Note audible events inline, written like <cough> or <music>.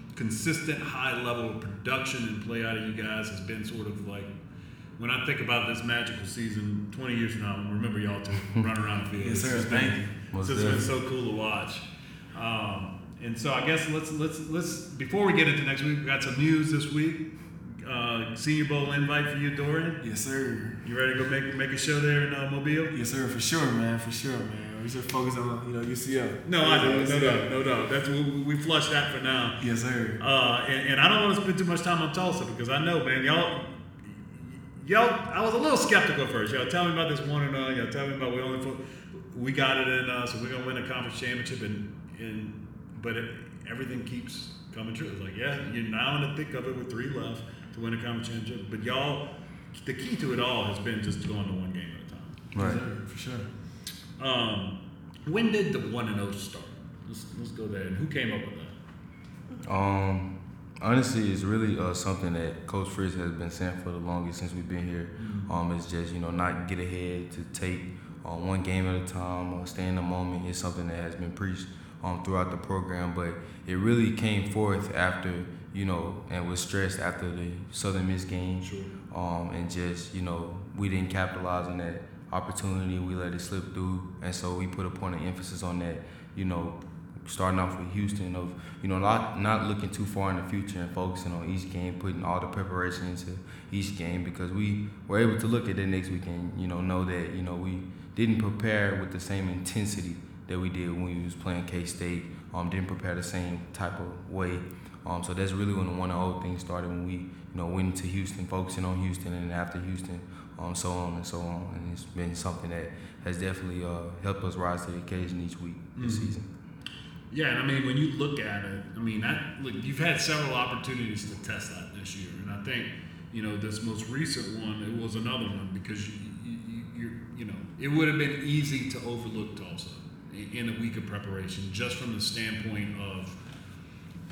consistent high level of production and play out of you guys has been sort of like. When I think about this magical season, 20 years from now, remember y'all to <laughs> run around the field. Yes, sir. Thank you. It's been so cool to watch. Um, and so I guess let's let's let's before we get into next week, we got some news this week. Uh, Senior Bowl invite for you, Dorian. Yes, sir. You ready to go make make a show there in uh, Mobile? Yes, sir. For sure, man. For sure, man. We just focus on you know UCF. No, I know, no doubt, no doubt. That's we, we flushed that for now. Yes, sir. Uh, and, and I don't want to spend too much time on Tulsa because I know, man, y'all, y'all. I was a little skeptical at first. Y'all tell me about this one and uh, y'all tell me about we only fo- we got it in us, so we're gonna win a conference championship, and and but it, everything keeps coming true. It's like, yeah, you're now in the thick of it with three left to win a conference championship, but y'all, the key to it all has been just going to one game at a time. Right. sir. For sure. Um, when did the one and zero start? Let's let's go there. And who came up with that? Um, honestly, it's really uh, something that Coach Fritz has been saying for the longest since we've been here. Um, it's just you know not get ahead to take uh, one game at a time or stay in the moment. It's something that has been preached um, throughout the program, but it really came forth after you know and was stressed after the Southern Miss game. Sure. um, and just you know we didn't capitalize on that opportunity. We let it slip through, and so we put a point of emphasis on that. You know, starting off with Houston of you know not not looking too far in the future and focusing on each game, putting all the preparation into each game because we were able to look at it next weekend. You know, know that you know we didn't prepare with the same intensity that we did when we was playing K State. Um, didn't prepare the same type of way. Um, so that's really when the one old thing started when we, you know, went to Houston, focusing on Houston, and after Houston, um, so on and so on. And it's been something that has definitely uh, helped us rise to the occasion each week this Mhm. season. Yeah, and I mean, when you look at it, I mean, that look, you've had several opportunities to test that this year, and I think, you know, this most recent one, it was another one because you, you, you, you, you know, it would have been easy to overlook Tulsa in, a week of preparation, just from the standpoint of